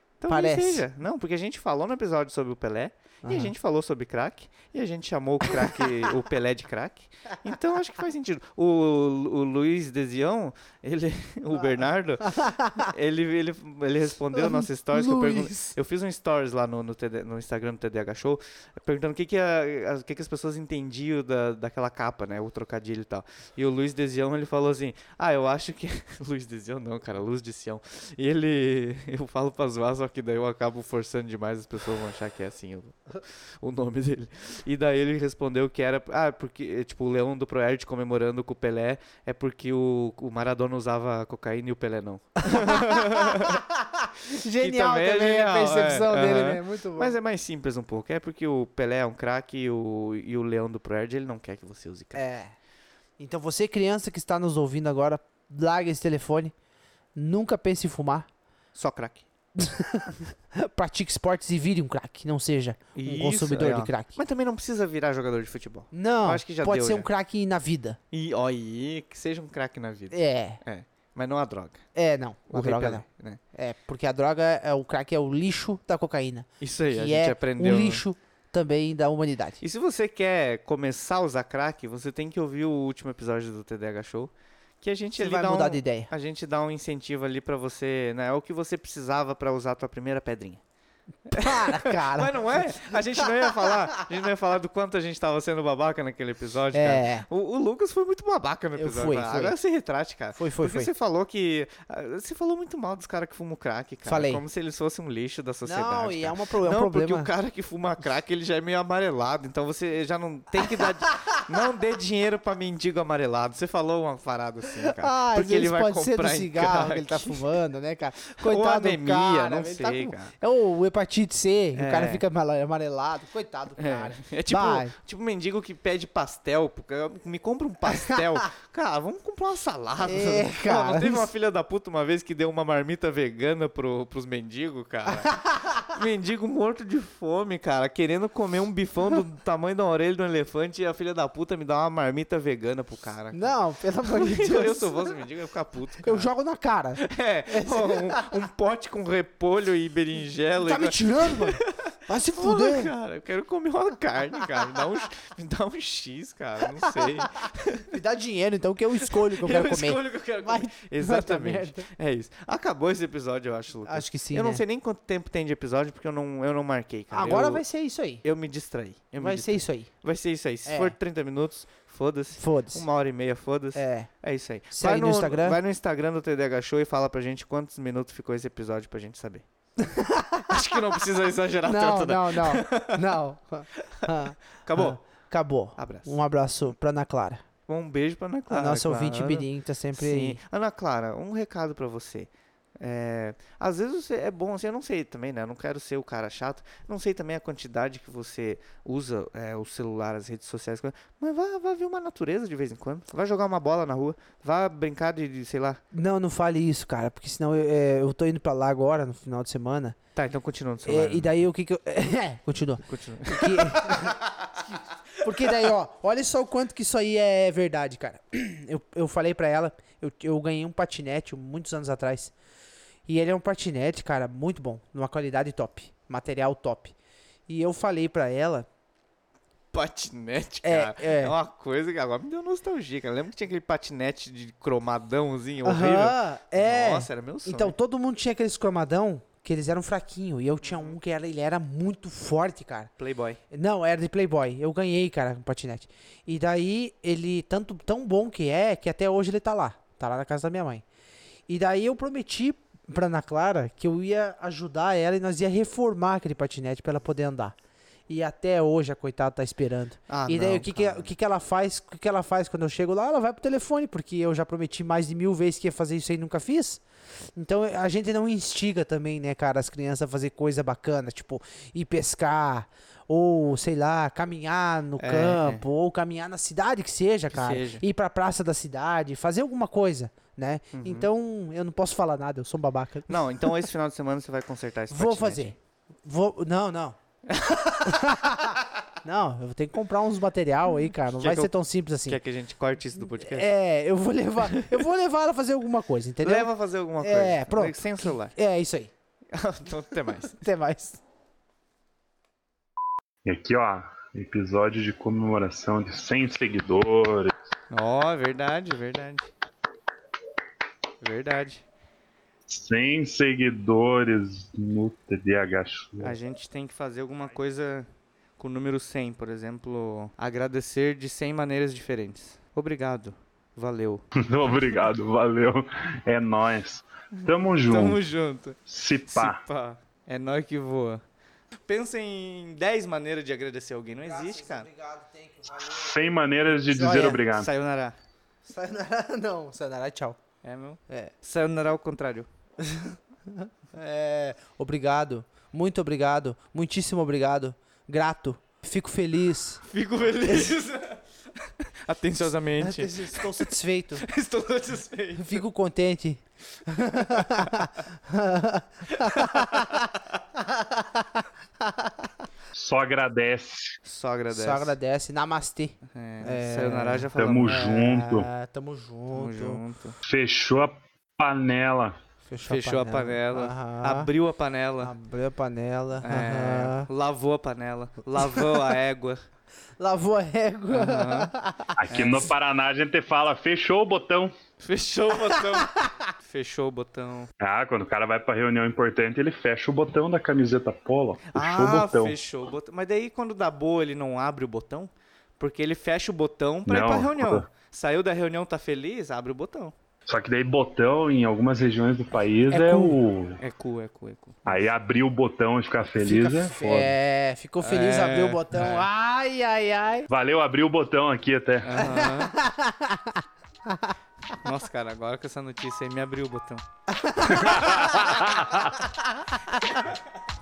Então Parece. seja. Não, porque a gente falou no episódio sobre o Pelé. E a gente falou sobre crack. E a gente chamou o crack, o Pelé de crack. Então acho que faz sentido. O, o Luiz Desião, ele, o Bernardo, ele, ele, ele respondeu a nossa stories. que eu, eu fiz um stories lá no, no, TD no Instagram do TDH Show, perguntando o que, que, a- as- o que, que as pessoas entendiam da, daquela capa, né? O trocadilho e tal. E o Luiz Desião, ele falou assim: Ah, eu acho que. Luiz Desião não, cara, Luz de Sião. E ele. Eu falo pra zoar, só que daí eu acabo forçando demais, as pessoas vão achar que é assim. o nome dele. E daí ele respondeu que era, ah, porque, tipo, o Leão do Proerd comemorando com o Pelé é porque o, o Maradona usava cocaína e o Pelé não. Genial também também, é genial, a percepção é, dele, aham. né? Muito bom. Mas é mais simples um pouco. É porque o Pelé é um craque e o, e o Leão do Proerd, ele não quer que você use crack. É. Então você, criança que está nos ouvindo agora, larga esse telefone. Nunca pense em fumar. Só crack. Pratique esportes e vire um craque. Não seja um Isso, consumidor é, de crack. Mas também não precisa virar jogador de futebol. Não, Eu acho que já pode deu, ser já. um craque na vida. E, ó, e que seja um craque na vida. É. Mas não a droga. É, não. A O droga repelé, não. né? É, porque a droga, é o crack é o lixo da cocaína. Isso aí, que a gente é aprendeu. né? lixo também da humanidade. E se você quer começar a usar crack, você tem que ouvir o último episódio do TDH Show. Que a gente vai dá mudar um, de ideia. A gente dá um incentivo ali pra você, né? É o que você precisava pra usar a tua primeira pedrinha. Para, cara. Mas não é? A gente não ia falar, a gente não ia falar do quanto a gente tava sendo babaca naquele episódio, cara. É. O, o Lucas foi muito babaca no episódio. fui, cara. fui. Agora se retrate, cara. Foi, foi, Porque foi. você falou que. ah, Você falou muito mal dos caras que fumam crack, cara. Falei. Como se eles fossem um lixo da sociedade. Não, e é, cara. uma pro- é um não, porque problema. o cara que fuma crack, ele já é meio amarelado. Então você já não tem que dar. não dê dinheiro pra mendigo amarelado. Você falou uma parada assim, cara. Ah, porque ele vai pode ser do comprar cigarro que ele tá fumando, né, cara? Ou Coitado do anemia, cara. não tá sei, com- cara. É o hepatite C, o É. cara fica amale- amarelado. Coitado do cara. É, é tipo, Vai. tipo mendigo que pede pastel. porque eu- Me compra um pastel. cara, vamos comprar uma salada. É, Pô, cara, Não teve uma filha da puta uma vez que deu uma marmita vegana pro, pros mendigos, cara? Mendigo morto de fome, cara, querendo comer um bifão do tamanho da orelha um elefante e a filha da puta me dá uma marmita vegana pro cara. Não, pelo amor de eu, Deus. eu fosse mendigo, eu ia ficar puto. Eu cara. jogo na cara. É, um, um pote com repolho e berinjela. Tá e- me tirando, mano? Vai se Porra, fuder. cara, eu quero comer uma carne, cara. Me dá um, me dá um X, cara. Não sei. Me dá dinheiro, então, que eu escolho o que eu quero comer. escolho o que eu quero Vai- comer. vai Exatamente. É isso. Acabou esse episódio, eu acho, Lucas. Acho que sim, Eu não né? sei nem quanto tempo tem de episódio, porque eu não, eu não marquei, cara. Agora eu, vai ser isso aí. Eu me distraí. Eu me Vai ser distraí. isso aí. Vai ser isso aí. Se É. for 30 minutos, foda-se. Foda-se. Uma hora e meia, foda-se. É. É isso aí. Segue no Instagram. Vai no Instagram do TDH Show e fala pra gente quantos minutos ficou esse episódio pra gente saber. Acho que não precisa exagerar Não, tanto, né? não, não. Não. Ah, Acabou. ah, Acabou. Abraço. Um abraço pra Ana Clara. Um beijo pra Ana Clara. a nossa claro. ouvinte Birim tá sempre Sim. aí. Ana Clara, um recado pra você. É, às vezes você- é bom assim, eu não sei também, né? Eu não quero ser o cara chato. Não sei também a quantidade que você usa é, o celular, as redes sociais. Mas vá, vá ver uma natureza de vez em quando. Vai jogar uma bola na rua. Vá brincar de, de, sei lá. Não, não fale isso, cara, porque senão eu, é, eu tô indo pra lá agora, no final de semana. Tá, então continua no celular. É, e daí o que que eu. É, continua. Continua. Porque... Porque daí, ó, olha só o quanto que isso aí é verdade, cara. Eu, eu falei pra ela, eu, eu ganhei um patinete muitos anos atrás. E ele é um patinete, cara, muito bom, numa qualidade top, material top. E eu falei pra ela, Patinete, É, cara. é. uma coisa que agora me deu nostalgia, cara. Lembra que tinha aquele patinete de cromadãozinho horrível? aham, é. Nossa, era meu sonho. Então todo mundo tinha aqueles cromadão que eles eram fraquinhos. E eu tinha um que era, ele era muito forte, cara. Playboy. Não, era de Playboy. Eu ganhei, cara, um patinete. E daí, ele, tanto tão bom que é, que até hoje ele tá lá. Tá lá na casa da minha mãe. E daí eu prometi pra Ana Clara que eu ia ajudar ela e nós ia reformar aquele patinete pra ela poder andar. E até hoje a coitada tá esperando. Ah, e daí não, o que que, o que que ela faz? O que que ela faz quando eu chego lá? Ela vai pro telefone, porque eu já prometi mais de mil vezes que ia fazer isso aí e nunca fiz. Então a gente não instiga também, né, cara, as crianças a fazer coisa bacana, tipo ir pescar ou sei lá, caminhar no É, campo ou caminhar na cidade que seja, Que cara, seja. ir pra praça da cidade, fazer alguma coisa, né? Uhum. Então eu não posso falar nada, eu sou um babaca. Não, então esse final de semana você vai consertar esse Vou patinete. fazer. Vou, não, não. não, eu vou ter que comprar uns material aí, cara. Não Quer vai ser eu- tão simples assim. Quer que a gente corte isso do podcast? É, eu vou levar, eu vou levar ela a fazer alguma coisa, entendeu? Leva a fazer alguma coisa. É, pronto. Sem o celular. É, isso aí. então, até mais. Até mais. E aqui, ó, episódio de comemoração de 100 seguidores. Ó, verdade, verdade. Verdade. 100 seguidores no TDH Show. A gente tem que fazer alguma coisa com o número 100, por exemplo, agradecer de 100 maneiras diferentes. Obrigado. Valeu. Obrigado, valeu. É nóis. Tamo junto. Tamo junto. Se Se pá. pá. É nóis que voa. Pensa em 10 maneiras de agradecer alguém. Não existe, cara. Obrigado, thank you, valeu. 100 maneiras de dizer Joia. obrigado. Sayonara. Sayonara, não. Sayonara, tchau. É, meu? É. Sayonara ao contrário. É, obrigado. Muito obrigado. Muitíssimo obrigado. Grato. Fico feliz. Fico feliz. Atenciosamente. Estou satisfeito. Estou satisfeito. Fico contente. Só agradece. Só agradece. Só agradece. Namastê. É, É. Sayonara já falamos. Tamo junto. É, tamo junto. Tamo junto. Fechou a panela. Fechou, Fechou a panela. Aham. Abriu a panela. Abriu a panela. É, lavou a panela. Lavou a égua. Lavou a régua. Aham. Aqui no Paraná a gente fala, fechou o botão. Fechou o botão. Fechou o botão. Ah, quando o cara vai pra reunião importante, ele fecha o botão da camiseta polo. Fechou ah, o botão. fechou o botão. Mas daí quando dá boa ele não abre o botão? Porque ele fecha o botão pra ir Não, pra reunião. Saiu da reunião, tá feliz? Abre o botão. Só que daí botão em algumas regiões do país É é, cu. o. É cu, é cu, é cu. Aí abrir o botão e ficar feliz Fica é foda. É, ficou feliz, É, abriu o botão. é. Ai, ai, ai. Valeu, abrir o botão aqui até. Aham. Nossa, cara, agora com essa notícia aí me abriu o botão.